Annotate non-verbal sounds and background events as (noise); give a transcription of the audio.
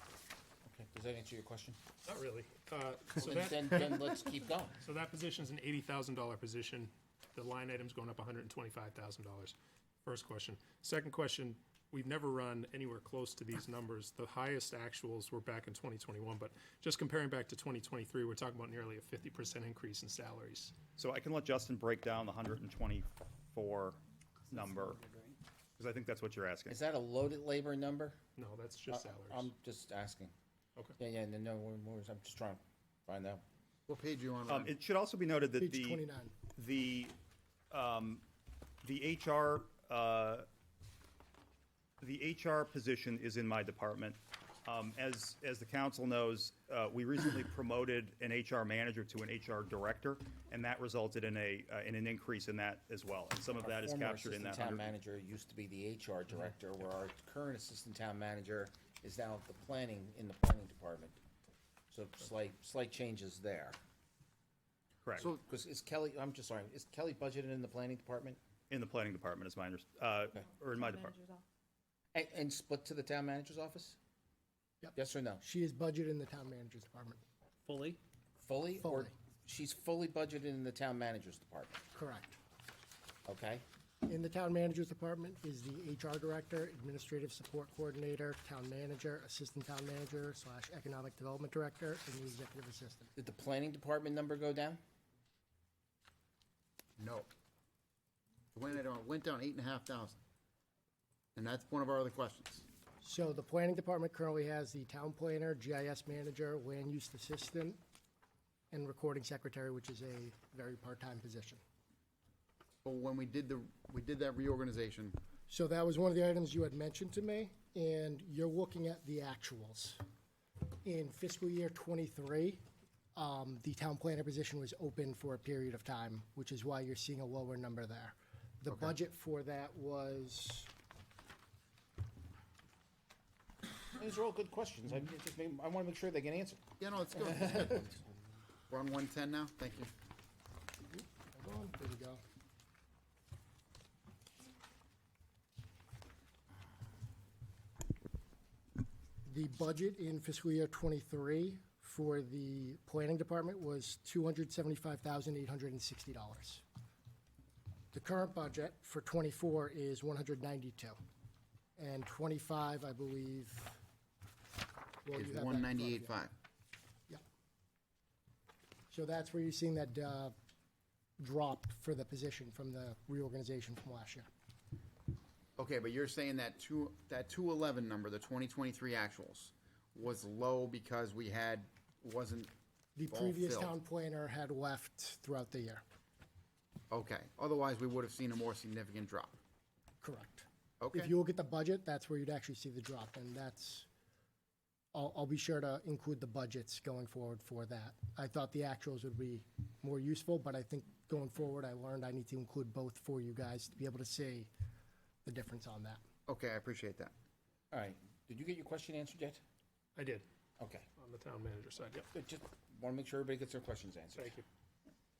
Okay, does that answer your question? Not really. Uh, So Then, that, then, then let's keep going. so that position's an eighty thousand dollar position. The line item's going up hundred and twenty-five thousand dollars. First question. Second question, we've never run anywhere close to these numbers. The highest actuals were back in twenty twenty-one, but just comparing back to twenty twenty-three, we're talking about nearly a fifty percent increase in salaries. So I can let Justin break down the 124 number, because I think that's what you're asking. (laughs) Is that a loaded labor number? No, that's just salaries. I'm just asking. Okay. Yeah, yeah, no, no, we're- we're- I'm just trying to find out. What page you on? Um, Ryan? It should also be noted that Page the. 29. The, um, the HR, uh, the HR position is in my department. Um, As, as the council knows, uh, we recently promoted an HR manager to an HR director, and that resulted in a, uh, in an increase in that as well. And some of that is Former captured in assistant that Town 100 manager used to be the HR director, where our current assistant town manager is now the planning, in the planning department. So slight, slight changes there. correct, Because is Kelly, I'm just sorry, is Kelly budgeted in the planning department? in the planning department is my, under- uh, or in my department. And, and split to the town manager's office? Yep. Yes or no? She is budgeted in the town manager's department. Fully? Fully? or Fully. She's fully budgeted in the town manager's department, Correct. okay? In the town manager's department is the HR director, administrative support coordinator, town manager, assistant town manager slash economic development director, and the executive assistant. Did the planning department number go down? No. It Went down, went down eight and a half thousand. And that's one of our other questions. So the planning department currently has the town planner, GIS manager, land use assistant, and recording secretary, which is a very part-time position. But when we did the, we did that reorganization, So that was one of the items you had mentioned to me, and you're looking at the actuals. In fiscal year twenty-three, um, the town planner position was open for a period of time, which is why you're seeing a lower number there. The budget for that was, These are all good questions. I it just, made- I want to make sure they get answered. yeah, no, it's good. We're on one ten now, thank you. hold on, there we go. The budget in fiscal year twenty-three for the planning department was two hundred seventy-five thousand eight hundred and sixty dollars. The current budget for twenty-four is one hundred ninety-two, and twenty-five, I believe. well, Oh, you have that in It's front of one you. ninety-eight five. Yep. So that's where you're seeing that uh, drop for the position from the reorganization from last year. Okay, but you're saying that two, that two eleven number, the twenty twenty-three actuals, was low because we had, wasn't The all previous filled. town planner had left throughout the year. Okay, otherwise we would have seen a more significant drop. Correct. Okay. If you look at the budget, that's where you'd actually see the drop, and that's, I'll, I'll be sure to include the budgets going forward for that. I thought the actuals would be more useful, but I think going forward, I learned I need to include both for you guys to be able to see the difference on that. Okay, I appreciate that. All right, did you get your question answered yet? I did, Okay, on the town manager side, yep. Good, just want to make sure everybody gets their questions answered. Thank you.